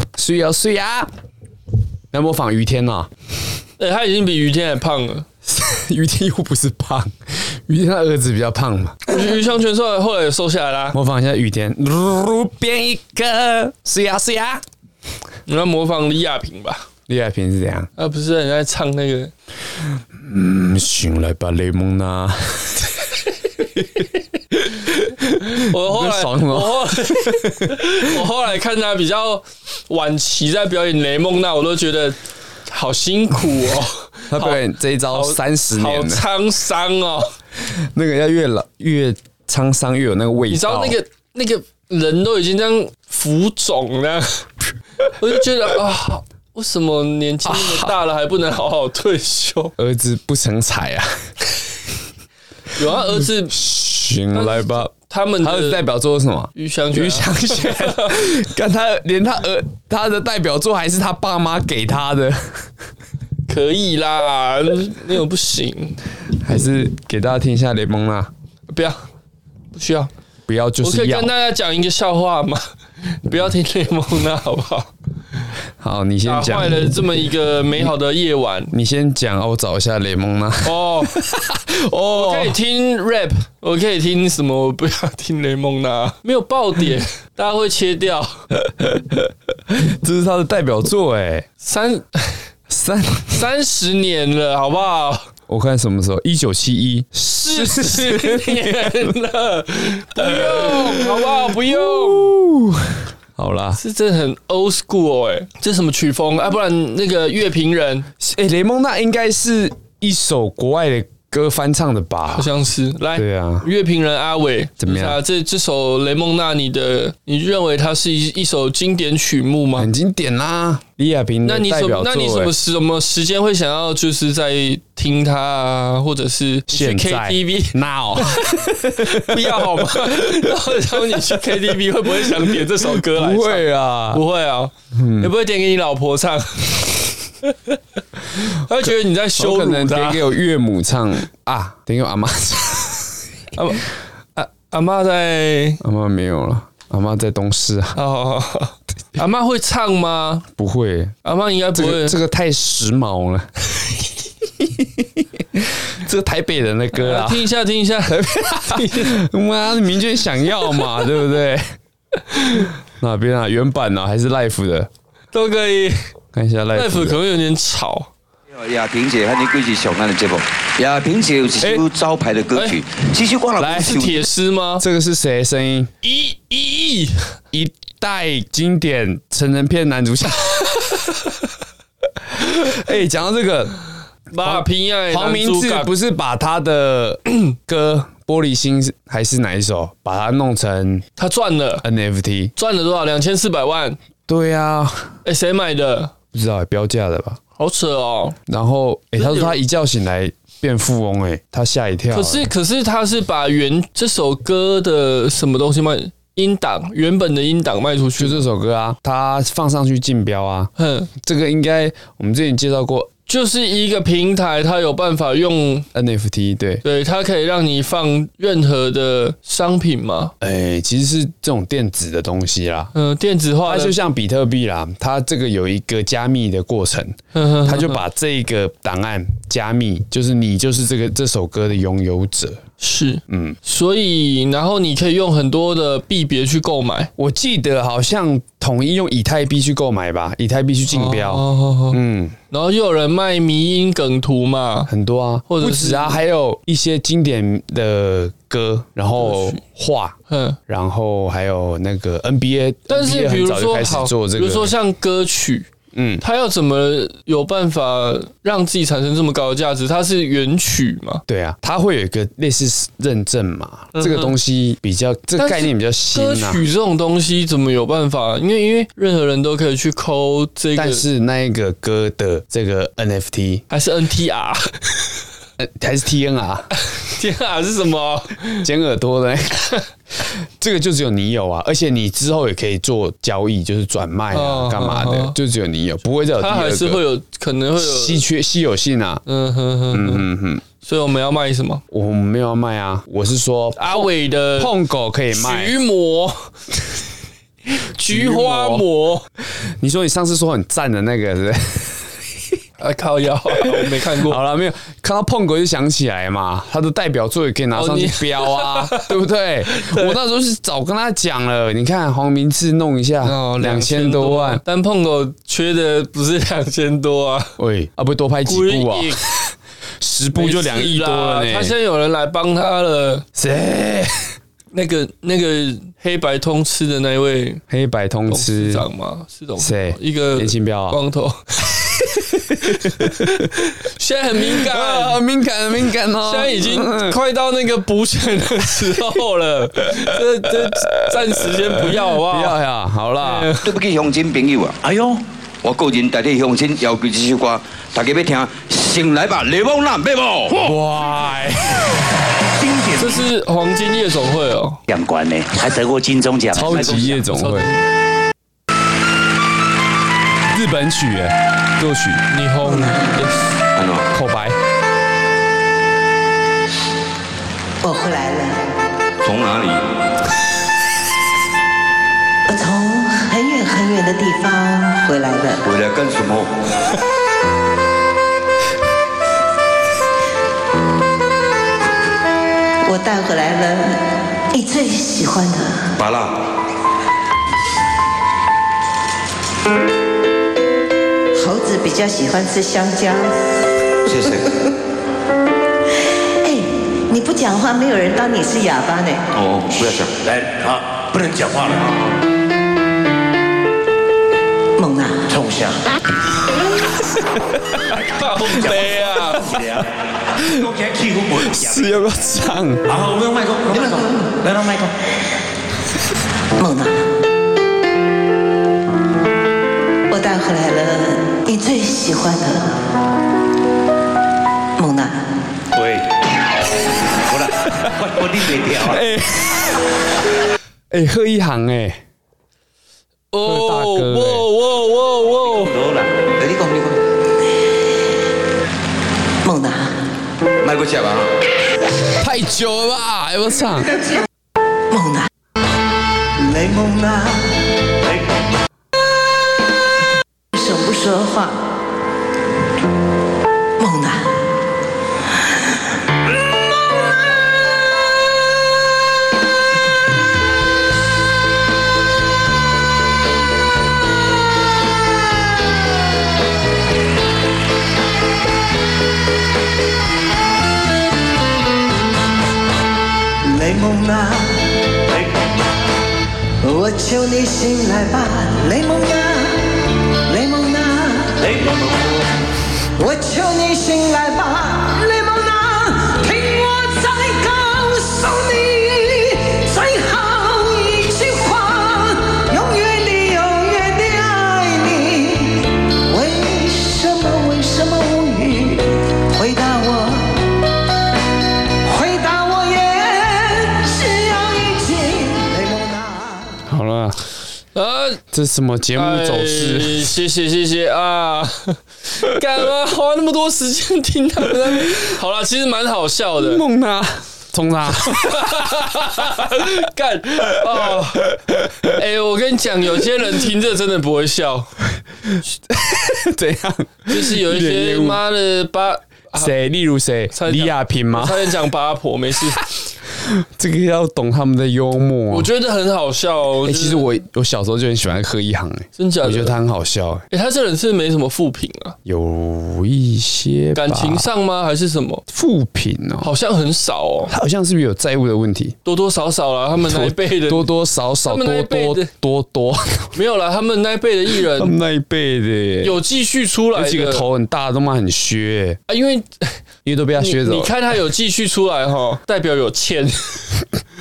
睡啊睡啊！要模仿于天呐、啊 哎、他已经比于天还胖了。于天又不是胖，于天他儿子比较胖嘛。于于香全帅后来也瘦下来啦。模仿一下雨天，路边一个，啊是呀是呀。你要模仿李亚平吧？李亚平是怎样？啊，不是很爱唱 那个嗯，醒来吧，雷蒙 娜。我后你在来，爽什么我后来我后来 看他比较晚期在表演雷梦娜，我都觉得好辛苦 哦，他表演这一招好三十好年了，沧桑哦。那个要越老越沧桑越有那个味道。你知道那个那个人都已经这样浮肿了， 我就觉得啊，为什么年纪那么大了还不能好好退休？儿子不成才啊？有啊，儿子醒来吧，他们他儿子代的表作是什么？于祥全啊于祥轩，呃 看他连他儿他的代表作还是他爸妈给他的，可以啦，那种不行，还是给大家听一下雷蒙娜，不要，不需要。不要就我可是以要跟大家讲一个笑话吗？ 不要听雷蒙娜好不好？好， 你先打讲坏，了这么一个美好的 夜晚你先讲，我找一下雷蒙娜。哦。我哦可以听 rap，我可以听什么？我不要听雷蒙娜，没有爆点， 大家会切掉。这是他的代表作哎，三三，三十年了，好不好？我看什么时候？一九七一，四十年了，不用，好不好？不用。好啦，这真的很 old school 哎、这什么曲风啊？不然那个乐评人哎、雷蒙娜应该是一首国外的歌翻唱的吧好？像是来，对啊乐评人阿伟怎么样啊？这这首《雷蒙娜》，你的你认为它是一一首经典曲目吗？很经典啦，李亚平那的你代什表么？作、哎那你什么什么时间会想要就是在听它啊，或者是你去现在 KTV？ now 不要好 吗？然后然后你去 KTV 会不会想点这首歌来唱？不会啊，不会啊，你不会点给你老 婆唱？她会觉得你在羞我可辱能她点。给我岳母唱啊，点给我阿妈唱，阿嬷阿啊阿妈在阿妈没有了，阿妈在东市啊，哦， 阿妈会唱吗？不会，阿妈应该不这会个。这个太时髦 了，这个台北人的歌啊啊，听一下，听一下， 呃妈，明确想要嘛， 对不对？哪边啊？原版啊，还是 life 的？都可以。看一下大 life 夫的可能有点吵，亚萍哎姐和您继续上咱的节目。亚萍姐有一首招牌的歌曲，其实我来哎来是铁丝吗？这个是谁的声音？一一一，一代经典成人片男主 角。哎、讲到这个，马平爱黄明志不是是把他的 歌《玻璃心》还是哪一首，把它弄成他赚了， NFT？赚了多少？两千四百万。对啊，哎，谁买的？不知道、标价的吧？好扯哦！然后，哎、他说他一觉醒来变富翁、哎，他吓一跳、可是可是他是把原这首歌的什么东西卖音档原本的音档卖出就去，这首歌啊，它放上去竞标啊，哼，这个应该我们之前介绍过就是一个平台，它有办法用， NFT，对，对，它可以让你放任何的商品嘛，哎、其实是这种电子的东西啦，嗯，电子化它的就，像比特币啦，它这个有一个加密的过程，哼它哼就把这个档案加密，就是你就是这个这首歌的拥有者。是，嗯，所以然后你可以用很多的币别去购买，我记得好像统一用以太币去购买吧，以太币去竞标，哦，嗯，然后又有人卖迷因梗图嘛，很多啊，或者不是止啊，还有一些经典的歌，然后画。嗯，然后还有那个 NBA，但是 NBA 比很如早就说开始好，做这比如说个，像歌曲，嗯，他要怎么有办法让自己产生这么高的价值？它是原曲嘛，对啊，它会有一个类似认证嘛，这个东西比较，这个嗯但是概念比较新歌啊。曲这种东西怎么有办法？因为因为任何人都可以去抠这个但，是那一个歌的这个 NFT 还是 NTR？呃还是 TNR 天啊，是什么？剪耳朵的那个，这个就只有你有啊，而且你之后也可以做交易，就是转卖啊哦，干嘛的哦，就只有你有，不会再有第它二还是会个。有可能会稀有，缺稀有性啊，嗯哼哼哼哼。所以我们要卖什么？我们没有要卖呃啊，我是说阿伟的 碰狗可以卖，徐模菊花魔，你说你上次说很赞的那个，是不是？啊靠腰，我没看过。好了，没有看到碰哥就想起来嘛，他的代表作也可以拿哦上去标 啊，对不对？我那时候是早跟他讲了，你看黄明志弄一下，哦两千多万，，但碰狗缺的不是两千多啊，喂，啊，不多拍几故意部啊，十部就两亿多了他呢。现在有人来帮他了，谁？那个那个黑白通吃的那一位黑白通董事吃，长嘛，是董事谁一个严清标啊，光头， 现在很敏感。啊，敏感敏感哦，现在已 经快到那个补选的时候了，这这暂时先不要好不不好？要呀，好啦， 对不起，乡亲朋友啊！哎呦，我个人代替乡亲要求这首歌，大家要听，醒来吧，雷梦兰，贝不？哇，经典这是黄金夜总会哦，两冠呢，还得过金钟奖，超级夜总会，日本曲哎，歌曲霓虹。嗯安怎？口白。我回来了，从哪里？我从很远很远的地方回来了，回来干什么？我带回来了你最喜欢的巴拉，猴子，比较喜欢吃香蕉。谢谢。哎，你不讲话，没有人当你是哑巴呢。哦，不要讲。来啊，不能讲话了，猛啊，冲下。靠背啊！我今天气氛不会讲是有个唱，好，我们用麦克，用麦克，来到麦克。猛啊！我带回来了你最喜欢的猛啊！喂，好了，我我你别掉啊了。哎、贺一航哎、哦，哇大哥哎哇哇哇！好了，哎， 你讲，你讲，猛啊！卖过接吧。太久了吧？有没有唱？猛啊！雷蒙娜，手不说话，猛啊！雷蒙娜，雷蒙娜，我求你醒来吧，雷蒙娜，雷蒙娜，雷蒙娜，我求你醒来吧，雷蒙娜，听我再告诉你最后一句话，永远的，永远的爱你。为什么，为什么无语？回答我，回答我也只有一句，雷蒙娜。好了，啊，这什么节目嗯走势？哎谢谢谢谢啊！干嘛花那么多时间听他们在那边？好啦，其实蛮好笑的。梦他，冲他！ 干哦，哎、我跟你讲，有些人听这真的不会笑， 怎样？就是有一一脸些烟雾妈的八，谁？例如谁差？点讲李亚平吗差？点讲八婆，没事，这个要懂他们的幽默、我觉得很好笑、哦。哎、我觉得其实我我小时候就很喜欢贺一航、哎，真假的我觉得他很好笑、哎哎、他这人是没什么负评啊，有一些吧感情上吗？还是什么？负评哦，好像很少哦，他好像是不是有债务的问题？多多少少啦，他们那一辈的多多少少，他们多那一辈多的多 多，没有啦，他们那一辈的 艺他人们那一辈的、哎有继续出来有的，几个头很大，他妈很削、哎啊，因为因为都被 他你削走了。你看他有继续出来哈，代表有 欠。